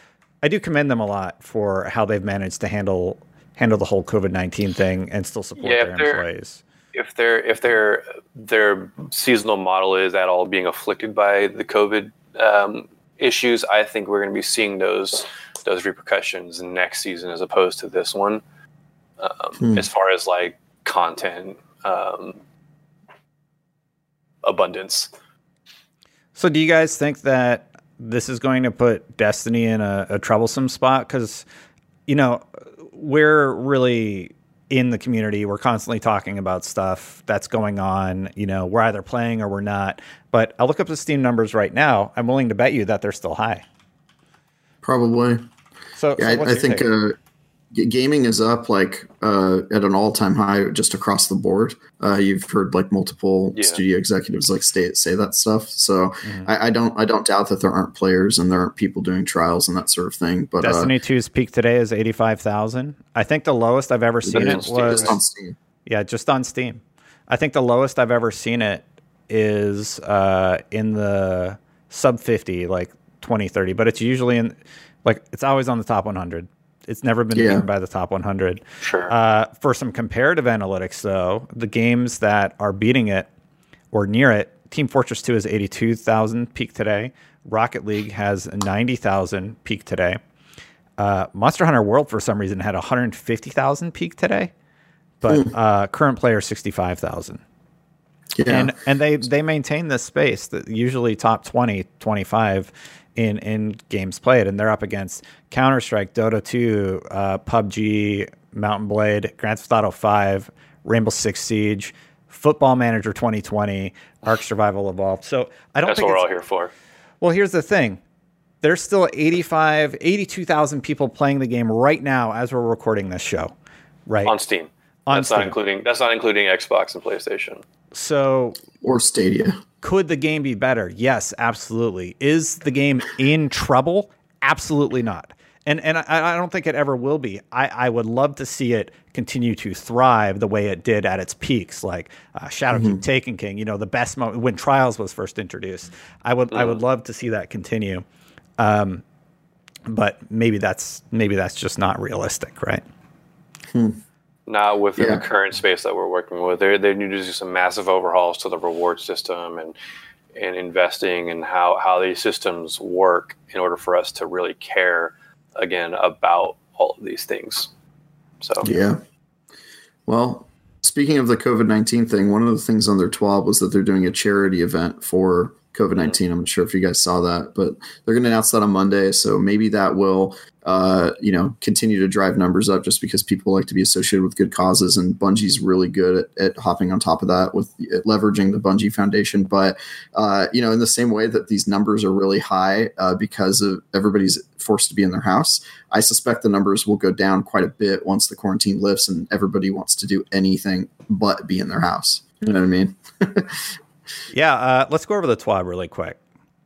I do commend them a lot for how they've managed to handle handle the whole COVID nineteen thing and still support yeah, their employees. If their if their their seasonal model is at all being afflicted by the COVID um, issues, I think we're going to be seeing those those repercussions next season as opposed to this one. Um, hmm. As far as like content um, abundance. So, do you guys think that this is going to put Destiny in a, a troublesome spot? Because, you know, we're really in the community. We're constantly talking about stuff that's going on. You know, we're either playing or we're not. But I look up the Steam numbers right now. I'm willing to bet you that they're still high. Probably. So, yeah, so I, I think uh, gaming is up like uh, at an all-time high just across the board. Uh, you've heard like multiple yeah. studio executives like stay, say that stuff. So mm-hmm. I, I, don't I don't doubt that there aren't players and there aren't people doing trials and that sort of thing. But Destiny uh, 2's peak today is eighty five thousand. I think the lowest I've ever seen it was just on Steam. Yeah, just on Steam. I think the lowest I've ever seen it is uh, in the sub 50, like 20, 30, but it's usually in like it's always on the top 100. It's never been yeah. beaten by the top 100. Sure. Uh, for some comparative analytics, though, the games that are beating it or near it, Team Fortress 2 is 82,000 peak today. Rocket League has 90,000 peak today. Uh, Monster Hunter World, for some reason, had 150,000 peak today, but mm. uh, current player 65,000. Yeah. And and they they maintain this space that usually top 20, 25 in in games played, and they're up against Counter Strike, Dota 2, uh, PUBG, Mount & Blade, Grand Theft Auto 5, Rainbow Six Siege, Football Manager 2020, Ark Survival Evolved. So I don't. That's what we're all here for. Well, here's the thing. There's still 85, 82,000 people playing the game right now as we're recording this show, right? On Steam. On that's Steam. not including that's not including Xbox and PlayStation. So or Stadia. Could the game be better? Yes, absolutely. Is the game in trouble? Absolutely not. And and I, I don't think it ever will be. I, I would love to see it continue to thrive the way it did at its peaks, like uh, Shadow mm-hmm. Taken King. You know, the best moment when Trials was first introduced. I would mm. I would love to see that continue. Um, but maybe that's maybe that's just not realistic, right? Hmm. Not within yeah. the current space that we're working with. They they need to do some massive overhauls to the reward system and and investing and how how these systems work in order for us to really care again about all of these things. So yeah. Well, speaking of the COVID nineteen thing, one of the things on their TWAB was that they're doing a charity event for COVID 19. I'm not sure if you guys saw that, but they're going to announce that on Monday. So maybe that will, uh, you know, continue to drive numbers up just because people like to be associated with good causes. And Bungie's really good at, at hopping on top of that with leveraging the Bungie Foundation. But, uh, you know, in the same way that these numbers are really high uh, because of everybody's forced to be in their house, I suspect the numbers will go down quite a bit once the quarantine lifts and everybody wants to do anything but be in their house. You know what I mean? yeah, uh, let's go over the TWAB really quick.